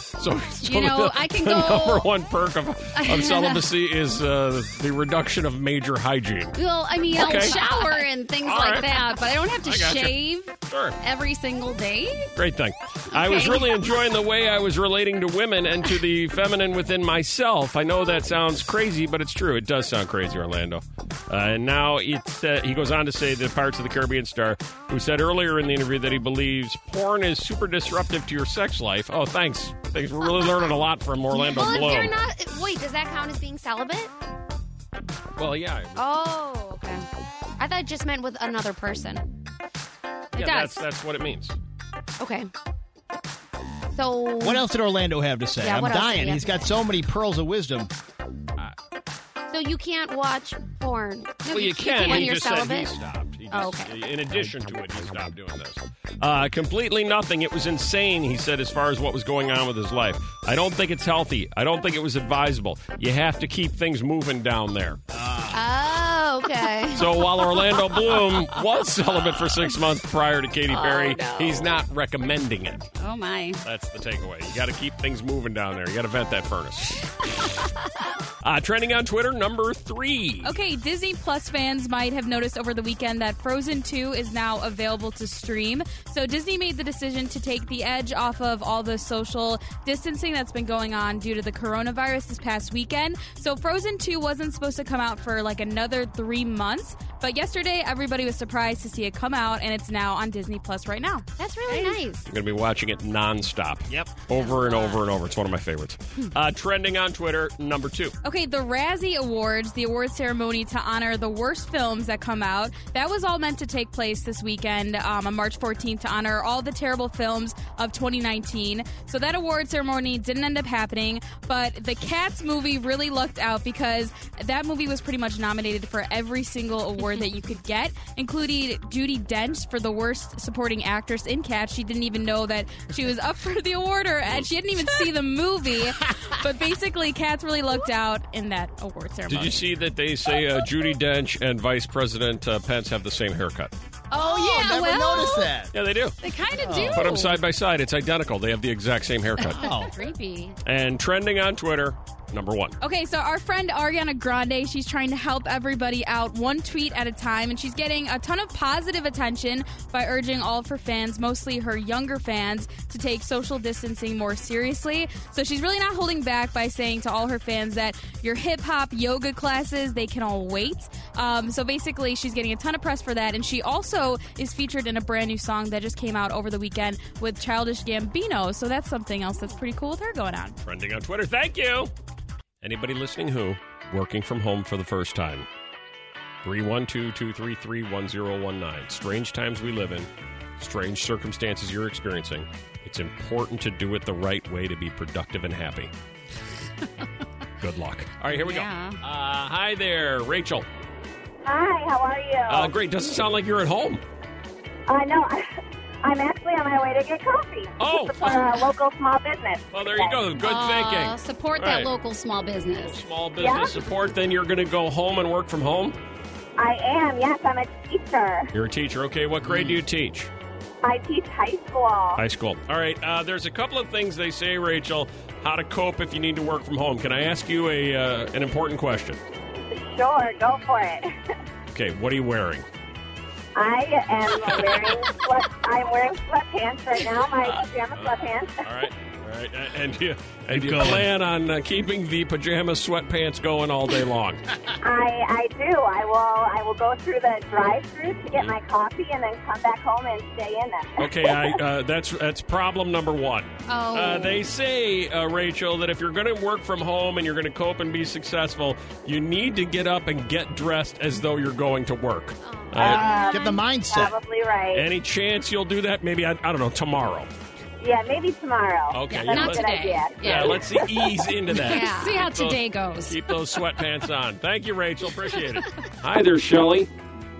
So, so You know, the, I can the go- number one perk of, of celibacy is uh, the reduction of major hygiene. Well, I mean, I'll Okay. shower and things All like right. that, but I don't have to I gotcha. shave Sure. every single day. Great thing. I was Okay. really enjoying the way I was relating to women and to the feminine within myself. I know that sounds crazy, but it's true. It does sound crazy, Orlando. Uh, and now it's, uh, he goes on to say the Pirates of the Caribbean star, who said earlier in the interview that he believes porn is super disruptive to your sex life. Oh, thanks. Thanks. We're really learning a lot from Orlando Well, if Bloom. you're not, wait, does that count as being celibate? well, yeah. Oh, okay. I thought it just meant with another person. It yeah does. that's, that's what it means. Okay. So What else did Orlando have to say? Yeah, I'm what else did he dying. have He's to got so many pearls of wisdom. So you can't watch porn. Well, you can can. when he you're just said he celibate. stopped. He Oh, just- okay. In addition to it, he stopped doing this. Uh, completely nothing. It was insane, he said, as far as what was going on with his life. I don't think it's healthy. I don't think it was advisable. You have to keep things moving down there. Oh, okay. So while Orlando Bloom was celibate for six months prior to Katy Perry, Oh, no. he's not recommending it. Oh my. That's the takeaway. You got to keep things moving down there. You got to vent that furnace. Uh, trending on Twitter, number three. Okay, Disney Plus fans might have noticed over the weekend that Frozen 2 is now available to stream. So Disney made the decision to take the edge off of all the social distancing that's been going on due to the coronavirus this past weekend. So Frozen 2 wasn't supposed to come out for like another three months, but yesterday everybody was surprised to see it come out, and it's now on Disney Plus right now. That's really nice. I'm going to be watching it nonstop. Yep. Over and over and over. It's one of my favorites. Uh, trending on Twitter, number two. Okay, the Razzie Awards, the award ceremony to honor the worst films that come out, that was all meant to take place this weekend um, on March 14th to honor all the terrible films of 2019. So that award ceremony didn't end up happening, but the Cats movie really lucked out because that movie was pretty much nominated for every single award that you could get, including Judy Dench for the worst supporting actress in Cats. She didn't even know that she was up for the award, or, and she didn't even see the movie. But basically, Cats really lucked out in that award ceremony. Did you see that they say uh, Judy Dench and Vice President uh, Pence have the same haircut? Oh, yeah, never well- noticed that. Yeah, they do. They kind of do. Put them side by side. It's identical. They have the exact same haircut. Oh, Creepy. and trending on Twitter, number one. Okay, so our friend Ariana Grande, she's trying to help everybody out one tweet at a time, and she's getting a ton of positive attention by urging all of her fans, mostly her younger fans, to take social distancing more seriously. So she's really not holding back by saying to all her fans that your hip hop yoga classes, they can all wait. Um, so basically, she's getting a ton of press for that, and she also is featured in a brand new song that just came out over the weekend with Childish Gambino. So that's something else that's pretty cool with her going on. Trending on Twitter. Thank you. Anybody listening who working from home for the first time? 312-233-1019. Strange times we live in. Strange circumstances you're experiencing. It's important to do it the right way to be productive and happy. Good luck. All right, here we Yeah. go. Uh, hi there, Rachel. Hi, how are you? Uh, great. Doesn't sound like you're at home. I know. I'm actually on my way to get coffee Oh, for a local small business. well, there you go. Good Aw, thinking. Uh, Support All that right. local small business. Small business support. Then you're going to go home and work from home. I am. Yes, I'm a teacher. You're a teacher. Okay, what grade do you teach? I teach high school. High school. All right. Uh, there's a couple of things they say, Rachel. How to cope if you need to work from home. Can I ask you a uh, an important question? Sure, go for it. Okay. What are you wearing? I am wearing sweat, I'm wearing sweatpants right now. My pajama sweatpants. All right. All right. A- And, you and Keep you going. plan on uh, keeping the pajama sweatpants going all day long. I I do. I will I will go through the drive-through to get my coffee and then come back home and stay in them. Okay. I uh, that's that's problem number one. Oh, Uh, they say, uh, Rachel, that if you're going to work from home and you're going to cope and be successful, you need to get up and get dressed as though you're going to work. Uh, Get the mindset. Probably right. any chance you'll do that? Maybe I, I don't know tomorrow. yeah, maybe tomorrow. Okay, That's yeah, a not good let's- today. idea. Yeah, let's ease into that. Yeah. See how today goes. Keep those sweatpants on. Thank you, Rachel. Appreciate it. Hi there, Shelly.